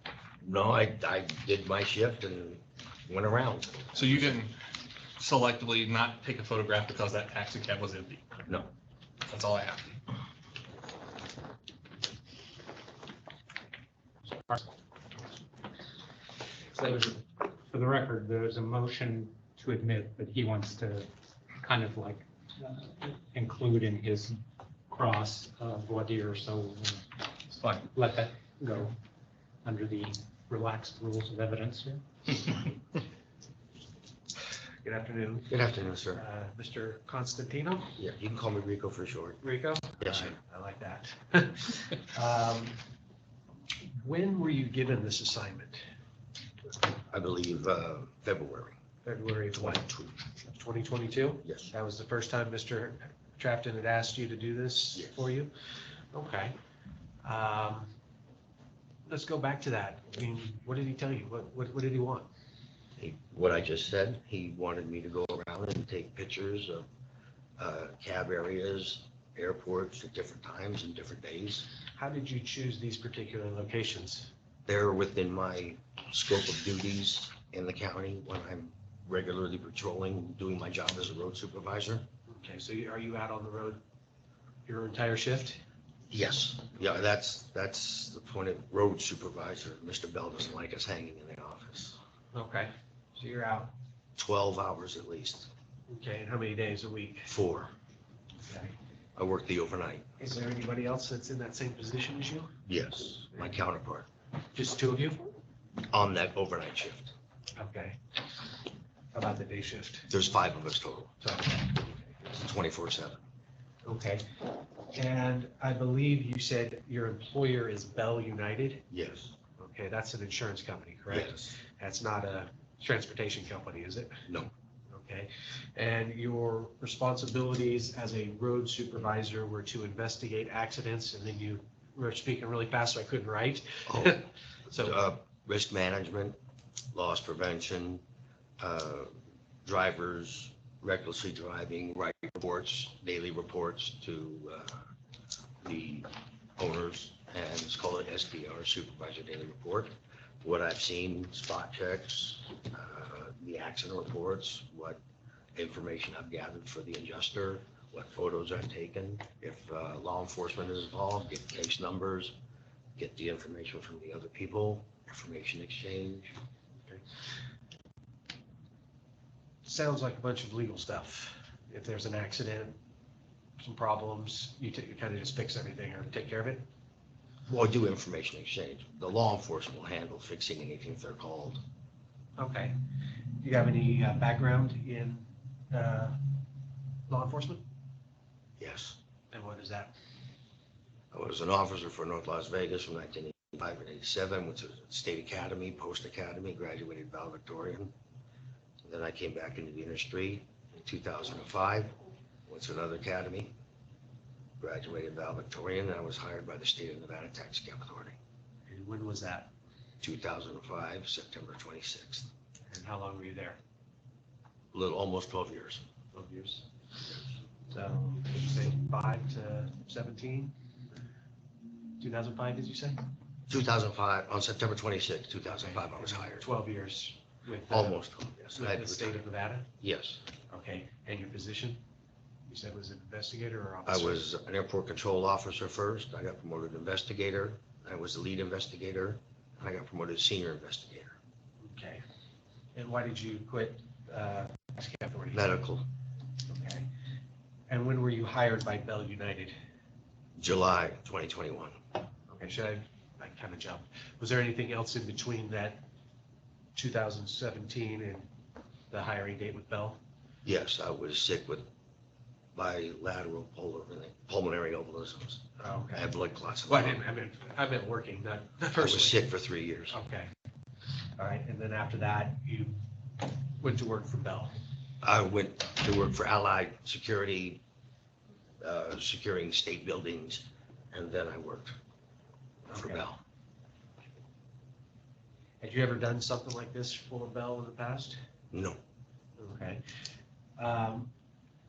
No, I, I did my shift and went around. So you didn't selectively not take a photograph because that taxi cab was empty. No. That's all I have. So for the record, there's a motion to admit, but he wants to kind of like uh, include in his cross uh, voir dire, so uh, It's fine. let that go under the relaxed rules of evidence here. Good afternoon, Good afternoon, uh, sir. Mr. Constantino, Yeah, you can call me Rico for short. Rico. Yes, sir. I like that. Um, When were you given this assignment? I believe, uh, February February of what, twenty-two. 2022? Yes. That was the first time Mr. Trapton had asked you to do this Yes. for you? Okay. Um, Let's go back to that. I mean, what did he tell you? What, what what did he want? He- What I just said, he wanted me to go around and take pictures of, uh, cab areas, airports at different times and different days. How did you choose these particular locations? They're within my scope of duties in the county when I'm regularly patrolling, doing my job as a road supervisor. Okay, so you- are you out on the road your entire shift? Yes, yeah, that's, that's the point of road supervisor. Mr. Bell doesn't like us hanging in the office. Okay, so you're out. Twelve hours at least, Okay, and how many days a week? four. Okay. I work the overnight. Is there anybody else that's in that same position as you? Yes, my counterpart Just two of you? on that overnight shift. Okay. How About the day shift. There's five of us total, So, twenty-four seven. okay. And I believe you said your employer is Bell United. Yes. Okay, that's an insurance company, correct? Yes. That's not a transportation company, is it? No. Okay. And your responsibilities as a road supervisor were to investigate accidents and then you were speaking really fast, so I couldn't write. Oh, So. uh, risk management, loss prevention, uh, drivers recklessly driving, write reports, daily reports to uh, the owners, and it's called an SDR, Supervisor Daily Report. What I've seen, spot checks, uh, the accident reports, what information I've gathered for the adjuster, what photos I've taken, if uh, law enforcement is involved, get case numbers, get the information from the other people, information exchange. sounds like a bunch of legal stuff. If there's an accident, some problems, you ta- you kind of just fix everything or take care of it. Well, do information exchange. The law enforcement will handle fixing anything if they're called. Okay. Do you have any uh, background in uh, law enforcement? Yes. And what is that? I was an officer for North Las Vegas from 1985 and 87, went to State Academy, Post Academy, graduated valedictorian. Then I came back into the industry in 2005, went to another academy, graduated valedictorian, and I was hired by the state of Nevada Tax Cap Authority, And when was that? 2005, September 26th. And how long were you there? Little, almost 12 years. Twelve years. So, did you say five to 17? 2005, did you say? 2005, on September 26, 2005, I was hired. 12 years with. the- Almost, home, yes. I With had the to state retire. of Nevada? Yes, Okay, and your position? You said was an investigator or I officer? was an airport control officer first. I got promoted to investigator. I was the lead investigator. and I got promoted to senior investigator. Okay. And why did you quit uh, tax cap authority? Medical, Okay. And when were you hired by Bell United? July 2021. Okay, should I, I kind of jumped. Was there anything else in between that 2017 and the hiring date with Bell? Yes, I was sick with bilateral pulmonary- pulmonary embolisms. I Okay. had blood clots. Well, I didn't, I meant, I meant working, not not I was personally. sick for three years. Okay. All right, and then after that, you went to work for Bell? I went to work for Allied Security, uh, securing state buildings, and then I worked for Okay. Bell. Had you ever done something like this for Bell in the past? No, Okay. Um,